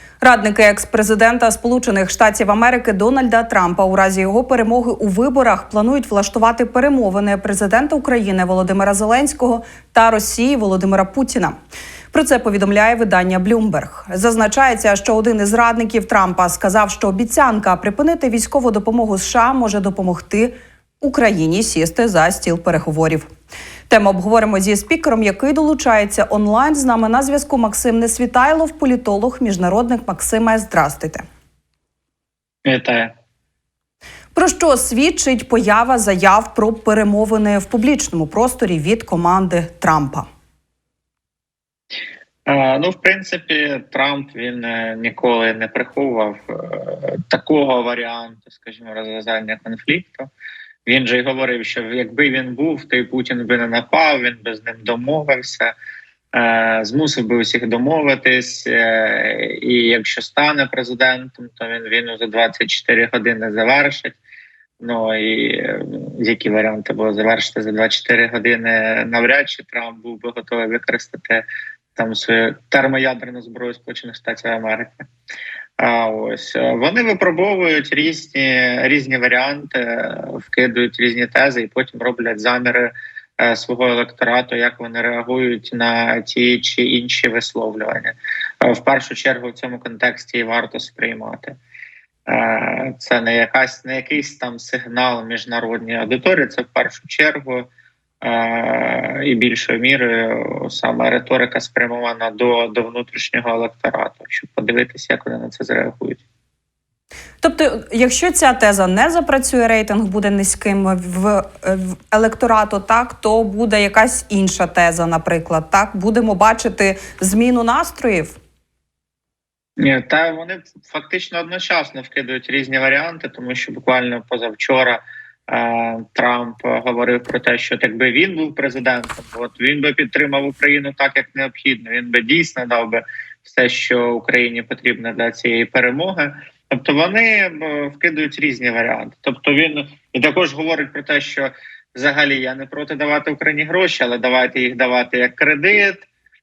Радники екс-президента Сполучених Штатів Америки Дональда Трампа у разі його перемоги у виборах планують влаштувати перемовини президента України Володимира Зеленського та Росії Володимира Путіна. Про це повідомляє видання Bloomberg. Зазначається, що один із радників Трампа сказав, що обіцянка припинити військову допомогу США може допомогти Україні сісти за стіл переговорів. Тему обговоримо зі спікером, який долучається онлайн. З нами на зв'язку Максим Несвітайлов, політолог, міжнародник Максиме. Здрастуйте. Вітаю. Про що свідчить поява заяв про перемовини в публічному просторі від команди Трампа? Е, Ну, в принципі, Трамп він е, ніколи не приховував е, такого варіанту, скажімо, розв'язання конфлікту. Він же й говорив, що якби він був, то й Путін би не напав, він би з ним домовився, е, змусив би усіх домовитись. е, І якщо стане президентом, то він війну за 24 години завершить. Ну і е, які варіанти було завершити за 24 години? Навряд чи Трамп був би готовий використати там свою термоядерну зброю Сполучених Штатів Америки. А ось вони випробовують різні різні варіанти, вкидують різні тези, і потім роблять заміри е, свого електорату, як вони реагують на ті чи інші висловлювання. Е, В першу чергу в цьому контексті і варто сприймати. Е, Це не якась не якийсь там сигнал міжнародній аудиторії. Це в першу чергу і більшою мірою саме риторика спрямована до, до внутрішнього електорату, щоб подивитися, як вони на це зреагують. Тобто, якщо ця теза не запрацює, рейтинг буде низьким в, в електорату, так то буде якась інша теза, наприклад. Так будемо бачити зміну настроїв. Ні, та вони фактично одночасно вкидують різні варіанти, тому що буквально позавчора е, Трамп говорив про те, що якби він був президентом, от він би підтримав Україну так, як необхідно. Він би дійсно дав би все, що Україні потрібно для цієї перемоги. Тобто вони вкидують різні варіанти. Тобто він і також говорить про те, що взагалі я не проти давати Україні гроші, але давайте їх давати як кредит.